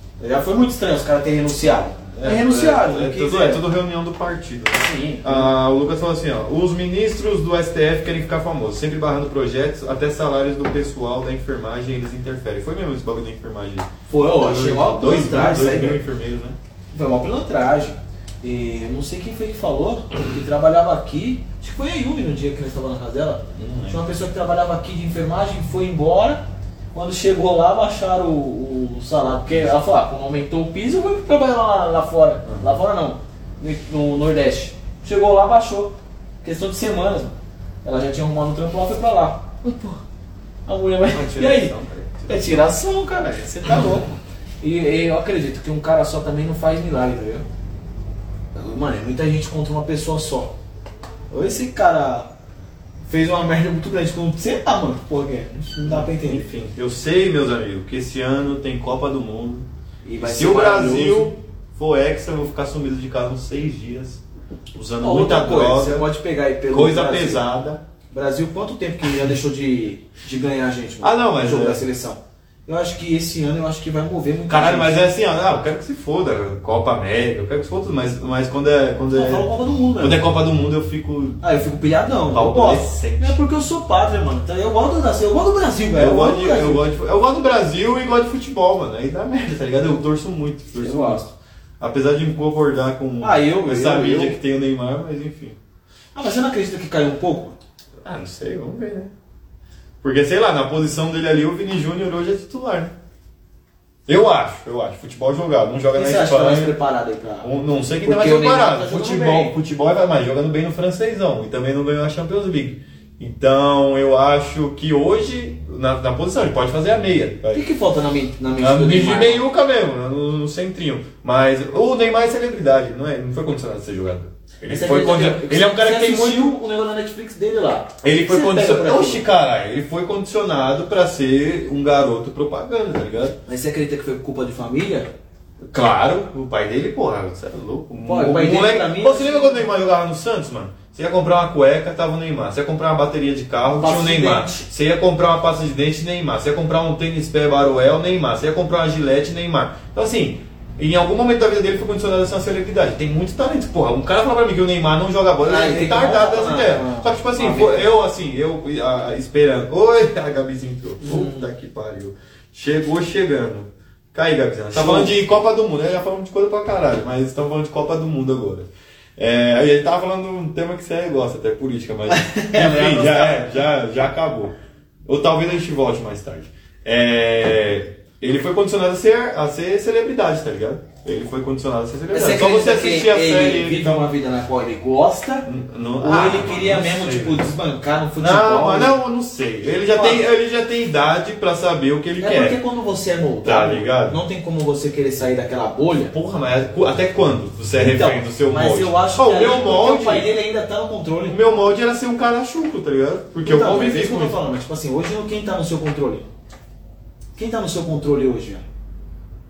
Já foi muito estranho os caras terem renunciado. É, renunciado, é, né? é? é, Quem tudo, é quiser. tudo reunião do partido. né? Sim. Ah, o Lucas falou assim, ó, os ministros do STF querem ficar famosos, sempre barrando projetos, até salários do pessoal da enfermagem eles interferem. Foi mesmo esse bagulho da enfermagem? Foi, ó, chegou a dois, dois atrás, dois aí, mil né? enfermeiros, né? Foi uma pilantragem. E eu não sei quem foi que falou, que trabalhava aqui. Acho que foi a Yumi no dia que nós estávamos na casa dela. Tinha uma pessoa que trabalhava aqui de enfermagem, foi embora. Quando chegou lá, baixaram o, o salário. Porque ela falou, ah, como aumentou o piso, eu vou trabalhar lá, lá fora. Lá fora não, no, no Nordeste. Chegou lá, baixou. Questão de semanas, mano. Ela já tinha arrumado um trampo lá, foi pra lá. Mas, pô, a mulher vai. E aí? tá É tiração, cara. Você tá Uhum. louco. E, e eu acredito que um cara só também não faz milagre, tá ligado? Mano, é muita gente contra uma pessoa só. Ou esse cara fez uma merda muito grande. Como você tá, mano? Porra, que é? não dá pra entender. Enfim, eu sei, meus amigos, que esse ano tem Copa do Mundo. E vai Se ser o maravilhoso. Brasil for hexa, eu vou ficar sumido de casa uns seis dias, usando Ó, muita outra coisa, você droga, pode pegar aí pelo. coisa Brasil. pesada. Brasil, quanto tempo que já deixou de, de ganhar gente? Ah, não, mas Jogo é. da seleção. Eu acho que esse ano eu acho que vai mover muito. Caralho, mas é assim, ó, ah, eu quero que se foda, Copa América, eu quero que se foda, tudo, mas, mas quando é. Quando Só fala é, Copa do Mundo, quando né? é Copa do Mundo eu fico. Ah, eu fico pilhadão. Eu Pau gosto. decente. Não é porque eu sou pátria, mano. Então, Eu gosto do Brasil, É, eu gosto do Brasil, velho. Eu gosto, de, do Brasil. eu, gosto de- eu gosto do Brasil e gosto de futebol, mano. Aí dá merda, tá ligado? Eu torço muito, torço Eu muito. gosto. Apesar de me concordar com Ah, eu- essa eu- mídia eu- que tem o Neymar, mas enfim. Ah, mas você não acredita que caiu um pouco? Ah, não sei, vamos ver, né? Porque, sei lá, na posição dele ali, o Vini Júnior hoje é titular, né? Eu acho, eu acho. Futebol jogado, não joga Quem na você acha que tá mais Espanha. preparado aí pra. Não- Não sei quem tá mais Porque o Neymar preparado. tá jogando futebol, bem. futebol vai mais jogando bem no francesão e também não ganhou a Champions League. Então eu acho que hoje, na, na posição, ele pode fazer a meia. O que, que falta na mente na mente Na do de Neymar? meiuca mesmo, no, no centrinho. Mas o Neymar é celebridade, não, é, não foi condicionado a ser jogador. Ele, foi condicionado. Ele é um cara que tem muito. o negócio da Netflix dele lá. Ele foi Você pega condicionado. pra Oxi, quê? caralho, ele foi condicionado pra ser um garoto propaganda, tá ligado? Mas você acredita que foi culpa de família? Claro, o pai dele, porra, você é louco. Pô, o pai dele pra mim- é assim. Pô, você lembra quando o Neymar jogava no Santos, mano? Você ia comprar uma cueca, tava o Neymar. Você ia comprar uma bateria de carro, Pasta tinha o de Neymar. dente. Você ia comprar uma pasta de dente, Neymar. Você ia comprar um tênis pé Baruel, Neymar. Você ia comprar uma gilete, Neymar. Então, assim, em algum momento da vida dele foi condicionado a ser uma celebridade. Tem muitos talentos, porra. Um cara fala pra mim que o Neymar não joga bola, Ah, ele é tem retardado que dessa montar, ideia. ah, Só que, tipo assim, ah, pô, eu, assim, eu a- a- esperando. Oi, a Gabizinha entrou. Puta que pariu. Chegou chegando. Cai, Gabizinha. Tá falando de Copa do Mundo, né? já falamos de coisa pra caralho, mas estamos falando de Copa do Mundo agora. É, aí ele tava falando de um tema que você gosta, até política, mas. Enfim, já, é, já, já acabou. Ou talvez a gente volte mais tarde. É, ele foi condicionado a ser, a ser celebridade, tá ligado? Ele foi condicionado a ser Mas celebridade. É Só você acredita que assistir a ele série. vive então- uma vida na qual ele gosta? Não- Ou ah, ele queria não mesmo, sei. tipo, desbancar no futebol? né? Não, mas não, eu não sei. Ele já, Ah. tem, ele já tem idade pra saber o que ele É quer. porque quando você é novo, Tá ligado? não tem como você querer sair daquela bolha. Porra, mas cu- até quando você é refém do seu Então, mas molde? eu acho Ó, que o ali, meu porque molde, o pai dele ainda tá no controle. o meu molde era ser um cara chuco, tá ligado? Porque eu Então, mas é convivi isso que com eu tô isso. falando, mas, tipo assim, hoje quem tá no seu controle? Quem tá no seu controle hoje? ó?